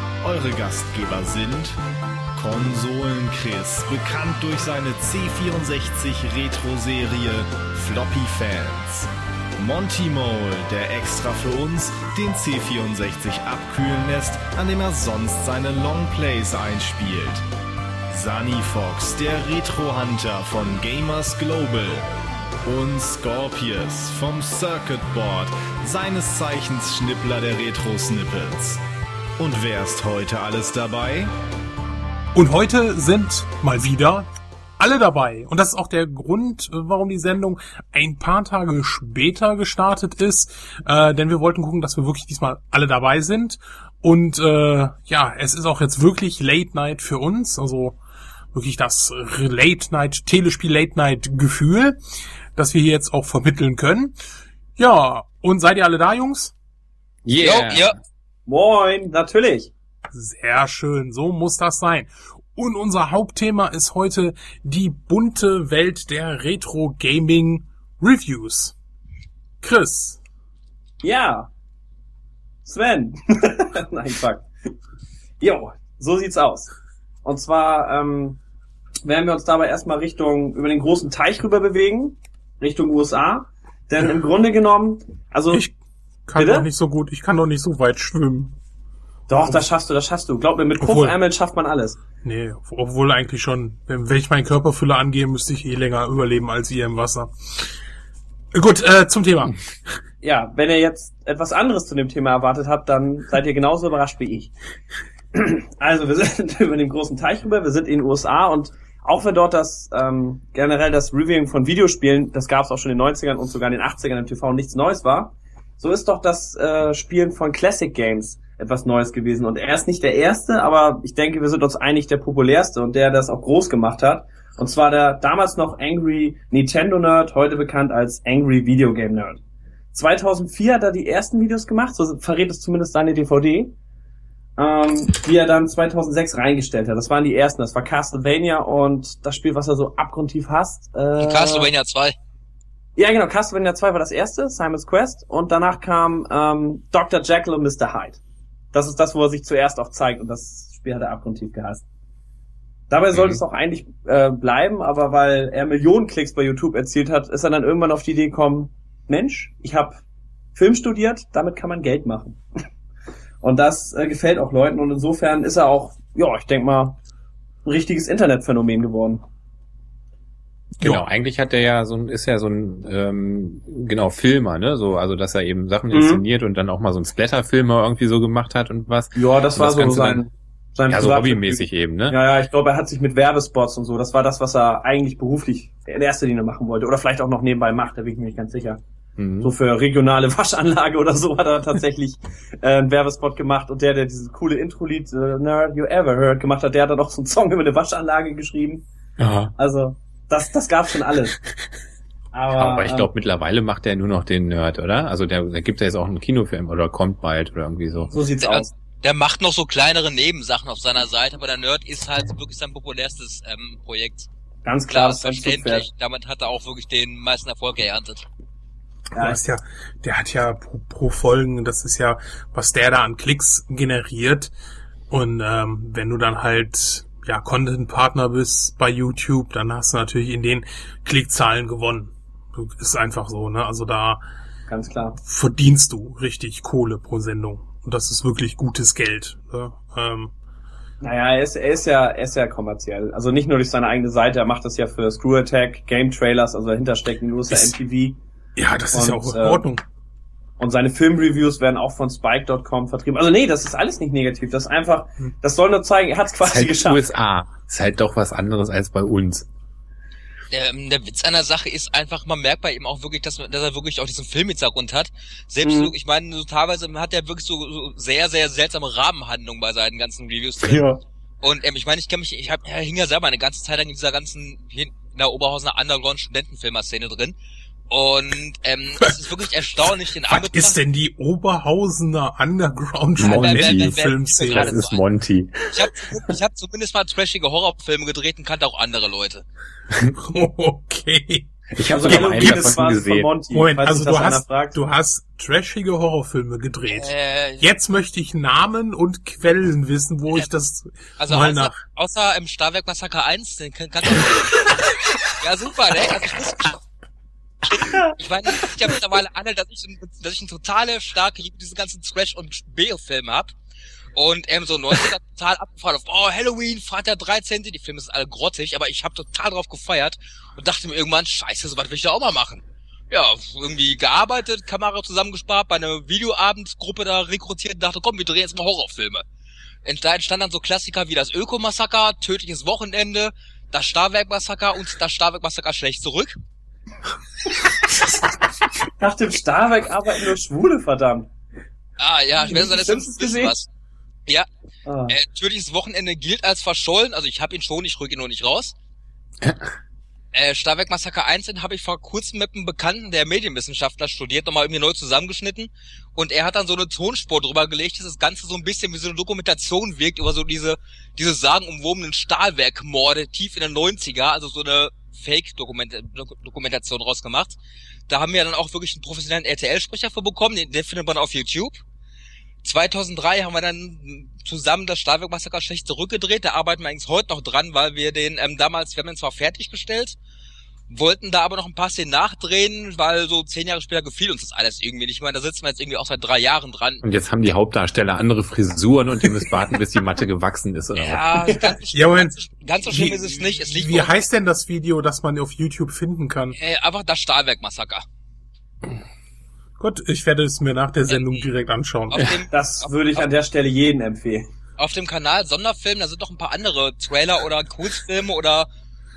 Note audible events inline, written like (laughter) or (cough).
Eure Gastgeber sind Konsolen Chris, bekannt durch seine C64 Retro-Serie Floppy Fans. Monty Mole, der extra für uns den C64 abkühlen lässt, an dem er sonst seine Longplays einspielt. Sunny Fox, der Retro-Hunter von Gamers Global. Und Scorpius vom Circuit Board, seines Zeichens Schnippler der Retro-Snippets. Und wer ist heute alles dabei? Und heute sind mal wieder alle dabei. Und das ist auch der Grund, warum die Sendung ein paar Tage später gestartet ist. Äh, denn wir wollten gucken, dass wir wirklich diesmal alle dabei sind. Und äh, ja, es ist auch jetzt wirklich Late Night für uns. Also wirklich das Late Night, Telespiel Late Night Gefühl, das wir hier jetzt auch vermitteln können. Ja, und seid ihr alle da, Jungs? Yeah. Ja. Moin, natürlich. Sehr schön, so muss das sein. Und unser Hauptthema ist heute die bunte Welt der Retro Gaming Reviews. Chris. Ja. Sven. (laughs) Nein, fuck. Jo, so sieht's aus. Und zwar ähm, werden wir uns dabei erstmal Richtung über den großen Teich rüber bewegen, Richtung USA. Denn im Grunde genommen, also Ich kann Bitte? doch nicht so gut, ich kann doch nicht so weit schwimmen. doch, das schaffst du, das schaffst du. Glaub mir, mit Puffärmeln schafft man alles. Nee, obwohl eigentlich schon. Wenn, wenn ich meinen Körperfülle angehe, müsste ich eh länger überleben als ihr im Wasser. Gut, äh, zum Thema. Ja, wenn ihr jetzt etwas anderes zu dem Thema erwartet habt, dann seid ihr genauso überrascht wie ich. Also wir sind (laughs) über den großen Teich rüber, wir sind in den USA und auch wenn dort das ähm, generell das Reviewing von Videospielen, das gab es auch schon in den 90ern und sogar in den 80ern im TV nichts Neues war, so ist doch das äh, Spielen von Classic Games etwas Neues gewesen. Und er ist nicht der erste, aber ich denke, wir sind uns einig der populärste und der das auch groß gemacht hat. Und zwar der damals noch Angry Nintendo Nerd, heute bekannt als Angry Video Game Nerd. 2004 hat er die ersten Videos gemacht, so verrät es zumindest seine DVD, ähm, die er dann 2006 reingestellt hat. Das waren die ersten, das war Castlevania und das Spiel, was er so abgrundtief hasst. Äh, Castlevania 2. ja, genau, Castlevania 2 war das erste, Simon's Quest, und danach kam ähm, Dr. Jekyll und Mr. Hyde. Das ist das, wo er sich zuerst auch zeigt, und das Spiel hat er abgrundtief gehasst. Dabei sollte Mhm. es auch eigentlich äh, bleiben, aber weil er Millionen Klicks bei YouTube erzielt hat, ist er dann irgendwann auf die Idee gekommen, Mensch, ich habe Film studiert, damit kann man Geld machen. (laughs) Und das äh, gefällt auch Leuten und insofern ist er auch, ja, ich denk mal, ein richtiges Internetphänomen geworden. Genau, Ja. eigentlich hat er ja so ein, ist ja so ein ähm, genau Filmer, ne? So, also dass er eben Sachen Mhm. inszeniert und dann auch mal so ein Splatter-Filmer irgendwie so gemacht hat und was. Ja, das Und war das so Ganze sein, sein Ja, so hobbymäßig eben, ne? Ja, ja, ich glaube, er hat sich mit Werbespots und so, das war das, was er eigentlich beruflich in erster Linie machen wollte. Oder vielleicht auch noch nebenbei macht, da bin ich mir nicht ganz sicher. Mhm. So für regionale (laughs) Waschanlage oder so hat er tatsächlich (laughs) äh, einen Werbespot gemacht und der, der dieses coole Intro-Lied äh, Nerd You Ever Heard gemacht hat, der hat dann auch so einen Song über eine Waschanlage geschrieben. Ja. Also, das, das gab schon alles. (laughs) Aber, Aber ich ähm, glaube, mittlerweile macht er nur noch den Nerd, oder? Also der, der gibt ja jetzt auch einen Kinofilm oder kommt bald oder irgendwie so. so sieht's Der, aus. der macht noch so kleinere Nebensachen auf seiner Seite, aber der Nerd ist halt wirklich sein populärstes ähm, Projekt. Ganz klar, Klar, das ist verständlich. Damit hat er auch wirklich den meisten Erfolg geerntet. Du Ja, hast ja, der hat ja pro, pro Folgen, das ist ja, was der da an Klicks generiert. Und ähm, wenn du dann halt ja Content-Partner bist bei YouTube, dann hast du natürlich in den Klickzahlen gewonnen. Ist einfach so, ne? Also da ganz klar. verdienst du richtig Kohle pro Sendung. Und das ist wirklich gutes Geld. Ne? Ähm, Naja, er ist, er ist ja, er ist ja kommerziell. Also nicht nur durch seine eigene Seite, er macht das ja für Screw Attack, Game Trailers, also dahinter großer Ist- MTV. Ja, das ist ja Und, auch in äh, Ordnung. Und seine Filmreviews werden auch von Spike.com vertrieben. Also nee, das ist alles nicht negativ. Das ist einfach, Hm. das soll nur zeigen, er hat es Ist quasi halt geschafft. USA. Ist halt doch was anderes als bei uns. Der, ähm, der Witz einer Sache ist einfach, man merkt bei ihm auch wirklich, dass, dass er wirklich auch diesen Filmhintergrund hat. Selbst, Mhm. so, ich meine, so teilweise hat er wirklich so, so sehr, sehr seltsame Rahmenhandlungen bei seinen ganzen Reviews drin. Ja. Und ähm, ich meine, ich kann mich, ich hab, er hing ja selber eine ganze Zeit lang in dieser ganzen, in der Oberhausener Underground-Studentenfilmer-Szene drin. Und ähm, es ist wirklich erstaunlich, den Was ist denn die Oberhausener Underground Monty. Filmszene? Das ist Monty. Ich habe ich hab zumindest mal trashige Horrorfilme gedreht und kannte auch andere Leute. (laughs) Okay. Ich habe sogar einen davon gesehen. Monty. Moment, also du hast, fragt. du hast trashige Horrorfilme gedreht. Äh, Jetzt möchte ich Namen und Quellen wissen, wo ich das also mal außer, nach. außer im Starwerk Massaker 1, den kann, kann auch (laughs) Ja, super, ne? Also ich wusste ich meine, ich ja mittlerweile alle, dass ich, dass ich eine totale starke Liebe diese ganzen Trash- und B-Filme hab. Und ähm, so 90er total abgefahren auf, oh, Halloween, Freitag 13. Die Filme sind alle grottig, aber ich habe total drauf gefeiert und dachte mir irgendwann, scheiße, so was will ich da auch mal machen. Ja, irgendwie gearbeitet, Kamera zusammengespart, bei einer Videoabendgruppe da rekrutiert und dachte, komm, wir drehen jetzt mal Horrorfilme. Da entstanden dann so Klassiker wie das Öko-Massaker, Tödliches Wochenende, das Starwerk-Massaker und das Starwerk-Massaker schlecht zurück. (laughs) Nach dem Starwerk arbeiten nur Schwule, verdammt. Ah ja, ich werde das wissen gesehen? was. Ja, Ah. äh, tödliches Wochenende gilt als verschollen, also ich habe ihn schon, ich rück ihn nur nicht raus. (laughs) äh, Starwerk Massaker 1 den habe ich vor kurzem mit einem Bekannten, der Medienwissenschaftler studiert, nochmal irgendwie neu zusammengeschnitten. Und er hat dann so eine Tonspur drüber gelegt, dass das Ganze so ein bisschen wie so eine Dokumentation wirkt, über so diese, diese sagenumwobenen Stahlwerkmorde tief in den 90er, also so eine Fake-Dokumentation rausgemacht. Da haben wir dann auch wirklich einen professionellen RTL-Sprecher für bekommen, den, den findet man auf YouTube. 2003 haben wir dann zusammen das Stahlwerk-Massaker schlecht zurückgedreht. Da arbeiten wir eigentlich heute noch dran, weil wir den ähm, damals, wir haben den zwar fertiggestellt, wollten da aber noch ein paar Szenen nachdrehen, weil so zehn Jahre später gefiel uns das alles irgendwie nicht mehr. Da sitzen wir jetzt irgendwie auch seit drei Jahren dran. Und jetzt haben die Hauptdarsteller andere Frisuren und ihr müsst warten, bis die Matte gewachsen ist. Oder was? Ja, ganz, Ja, ganz, ganz so schlimm ist es nicht. Es liegt Wie heißt denn das Video, das man auf YouTube finden kann? äh, einfach das Stahlwerk-Massaker. Gut, ich werde es mir nach der Sendung Ähm, direkt anschauen. Dem, Das würde ich an der Stelle jeden empfehlen. auf dem Kanal Sonderfilm, da sind noch ein paar andere Trailer oder Kurzfilme oder